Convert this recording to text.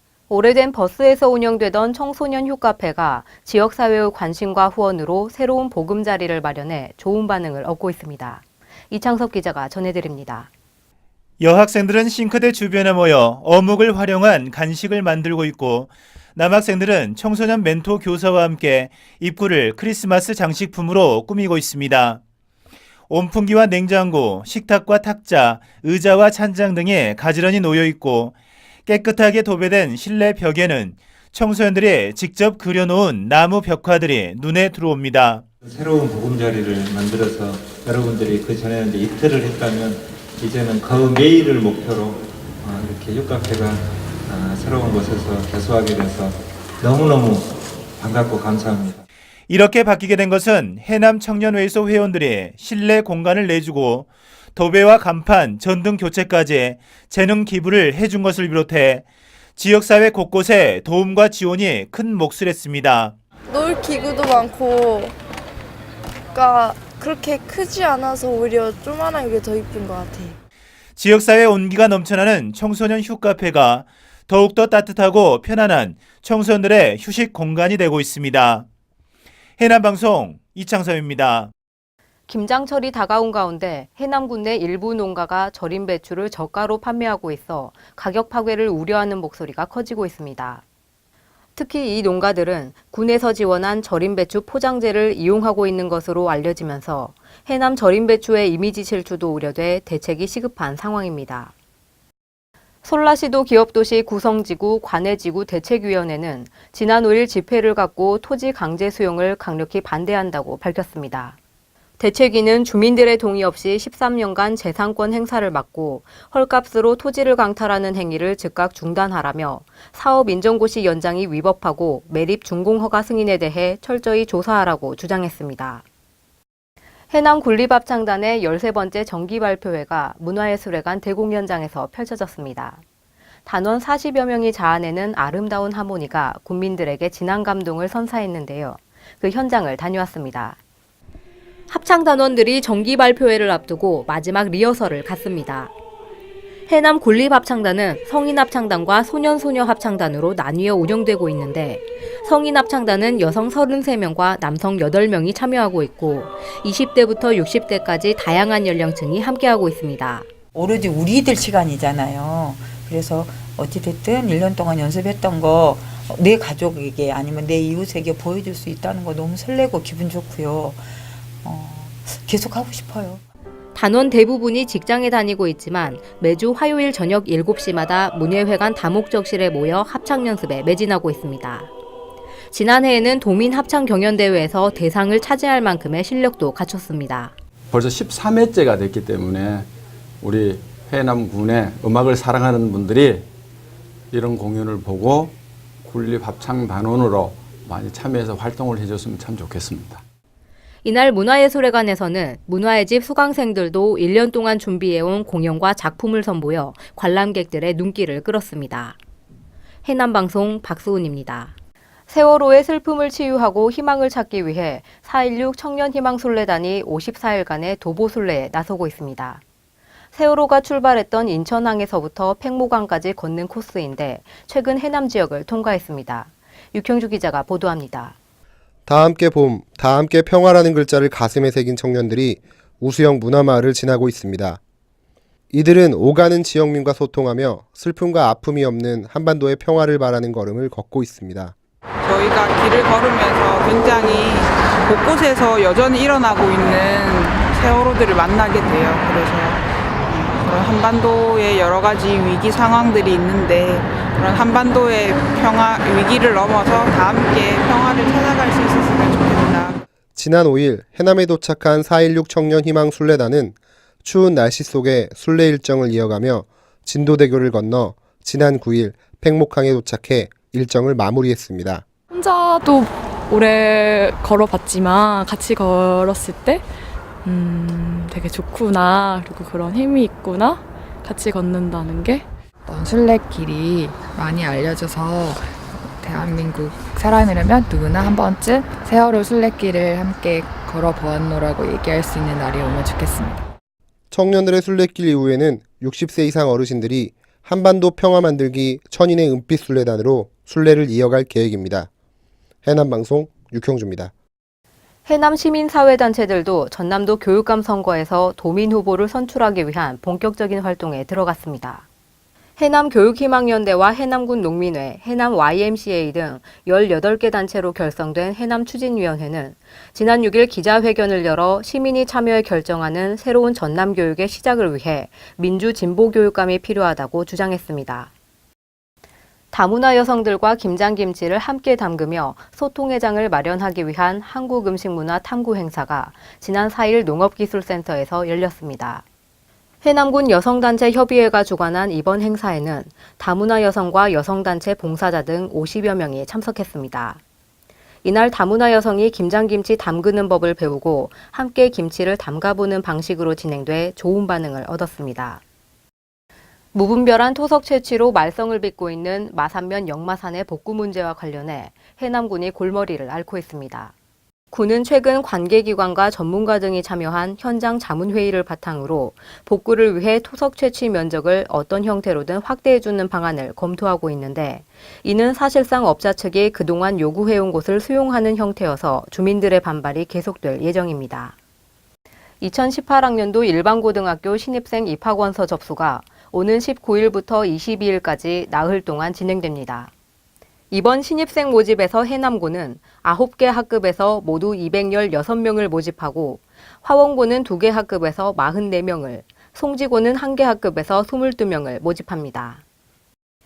오래된 버스에서 운영되던 청소년 휴카페가 지역사회의 관심과 후원으로 새로운 보금자리를 마련해 좋은 반응을 얻고 있습니다. 이창섭 기자가 전해드립니다. 여학생들은 싱크대 주변에 모여 어묵을 활용한 간식을 만들고 있고 남학생들은 청소년 멘토 교사와 함께 입구를 크리스마스 장식품으로 꾸미고 있습니다. 온풍기와 냉장고, 식탁과 탁자, 의자와 찬장 등이 가지런히 놓여 있고 깨끗하게 도배된 실내 벽에는 청소년들이 직접 그려놓은 나무 벽화들이 눈에 들어옵니다. 새로운 보금자리를 만들어서 여러분들이 그 이제 이틀을 했다면 이제는 그 매일을 목표로 어, 이렇게 육카페가 어, 새로운 곳에서 개소하게 돼서 너무너무 반갑고 감사합니다. 이렇게 바뀌게 된 것은 해남 청년회의소 회원들이 실내 공간을 내주고 도배와 간판, 전등 교체까지 재능 기부를 해준 것을 비롯해 지역사회 곳곳에 도움과 지원이 큰 몫을 했습니다. 놀 기구도 많고, 그러니까 그렇게 크지 않아서 오히려 조만한 게 더 이쁜 것 같아요. 지역사회 온기가 넘쳐나는 청소년 휴카페가 더욱더 따뜻하고 편안한 청소년들의 휴식 공간이 되고 있습니다. 해남방송 이창섭입니다. 김장철이 다가온 가운데 해남 군 내 일부 농가가 절임 배추를 저가로 판매하고 있어 가격 파괴를 우려하는 목소리가 커지고 있습니다. 특히 이 농가들은 군에서 지원한 절임 배추 포장재를 이용하고 있는 것으로 알려지면서 해남 절임 배추의 이미지 실추도 우려돼 대책이 시급한 상황입니다. 솔라시도 기업도시 구성지구 관해지구 대책위원회는 지난 5일 집회를 갖고 토지 강제 수용을 강력히 반대한다고 밝혔습니다. 대책위는 주민들의 동의 없이 13년간 재산권 행사를 막고 헐값으로 토지를 강탈하는 행위를 즉각 중단하라며 사업 인정고시 연장이 위법하고 매립 준공허가 승인에 대해 철저히 조사하라고 주장했습니다. 해남 군립합 창단의 13번째 정기 발표회가 문화예술회관 대공연장에서 펼쳐졌습니다. 단원 40여 명이 자아내는 아름다운 하모니가 국민들에게 진한 감동을 선사했는데요. 그 현장을 다녀왔습니다. 합창 단원들이 정기 발표회를 앞두고 마지막 리허설을 갔습니다. 해남 군립합창단은 성인합창단과 소년소녀합창단으로 나뉘어 운영되고 있는데 성인합창단은 여성 33명과 남성 8명이 참여하고 있고 20대부터 60대까지 다양한 연령층이 함께하고 있습니다. 오로지 우리들 시간이잖아요. 그래서 어찌됐든 1년 동안 연습했던 거 내 가족에게 아니면 내 이웃에게 보여줄 수 있다는 거 너무 설레고 기분 좋고요. 어, 계속 하고 싶어요. 단원 대부분이 직장에 다니고 있지만 매주 화요일 저녁 7시마다 문예회관 다목적실에 모여 합창 연습에 매진하고 있습니다. 지난해에는 도민 합창 경연대회에서 대상을 차지할 만큼의 실력도 갖췄습니다. 벌써 13회째가 됐기 때문에 우리 해남군의 음악을 사랑하는 분들이 이런 공연을 보고 군립 합창 단원으로 많이 참여해서 활동을 해줬으면 참 좋겠습니다. 이날 문화예술회관에서는 문화의 집 수강생들도 1년 동안 준비해온 공연과 작품을 선보여 관람객들의 눈길을 끌었습니다. 해남방송 박수훈입니다. 세월호의 슬픔을 치유하고 희망을 찾기 위해 4.16 청년희망순례단이 54일간의 도보순례에 나서고 있습니다. 세월호가 출발했던 인천항에서부터 팽모강까지 걷는 코스인데 최근 해남 지역을 통과했습니다. 육형주 기자가 보도합니다. 다 함께 봄, 다 함께 평화라는 글자를 가슴에 새긴 청년들이 우수영 문화마을을 지나고 있습니다. 이들은 오가는 지역민과 소통하며 슬픔과 아픔이 없는 한반도의 평화를 바라는 걸음을 걷고 있습니다. 저희가 길을 걸으면서 굉장히 곳곳에서 여전히 일어나고 있는 세월호들을 만나게 돼요. 그래서 그런 한반도의 여러 가지 위기 상황들이 있는데 그런 한반도의 평화 위기를 넘어서 다 함께 평화를 찾아갈 수 있었으면 좋겠다. 지난 5일 해남에 도착한 4.16 청년 희망 순례단은 추운 날씨 속에 순례 일정을 이어가며 진도대교를 건너 지난 9일 팽목항에 도착해 일정을 마무리했습니다. 혼자도 오래 걸어봤지만 같이 걸었을 때 음, 되게 좋구나 그리고 그런 힘이 있구나 같이 걷는다는 게 순례길이 많이 알려져서 대한민국 사람이라면 누구나 한 번쯤 세월호 순례길을 함께 걸어보았노라고 얘기할 수 있는 날이 오면 좋겠습니다. 청년들의 순례길 이후에는 60세 이상 어르신들이 한반도 평화 만들기 천인의 은빛 순례단으로 순례를 이어갈 계획입니다. 해남방송 육형주입니다. 해남 시민사회단체들도 전남도 교육감 선거에서 도민 후보를 선출하기 위한 본격적인 활동에 들어갔습니다. 해남 교육희망연대와 해남군 농민회, 해남 YMCA 등 18개 단체로 결성된 해남 추진위원회는 지난 6일 기자회견을 열어 시민이 참여해 결정하는 새로운 전남 교육의 시작을 위해 민주 진보 교육감이 필요하다고 주장했습니다. 다문화 여성들과 김장김치를 함께 담그며 소통회장을 마련하기 위한 한국 음식 문화 탐구 행사가 지난 4일 농업기술센터에서 열렸습니다. 해남군 여성단체 협의회가 주관한 이번 행사에는 다문화 여성과 여성단체 봉사자 등 50여 명이 참석했습니다. 이날 다문화 여성이 김장김치 담그는 법을 배우고 함께 김치를 담가보는 방식으로 진행돼 좋은 반응을 얻었습니다. 무분별한 토속 채취로 말썽을 빚고 있는 마산면 영마산의 복구 문제와 관련해 해남군이 골머리를 앓고 있습니다. 군은 최근 관계기관과 전문가 등이 참여한 현장 자문회의를 바탕으로 복구를 위해 토속 채취 면적을 어떤 형태로든 확대해주는 방안을 검토하고 있는데 이는 사실상 업자 측이 그동안 요구해온 곳을 수용하는 형태여서 주민들의 반발이 계속될 예정입니다. 2018학년도 일반고등학교 신입생 입학원서 접수가 오는 19일부터 22일까지 나흘 동안 진행됩니다. 이번 신입생 모집에서 해남고는 9개 학급에서 모두 216명을 모집하고 화원고는 2개 학급에서 44명을, 송지고는 1개 학급에서 22명을 모집합니다.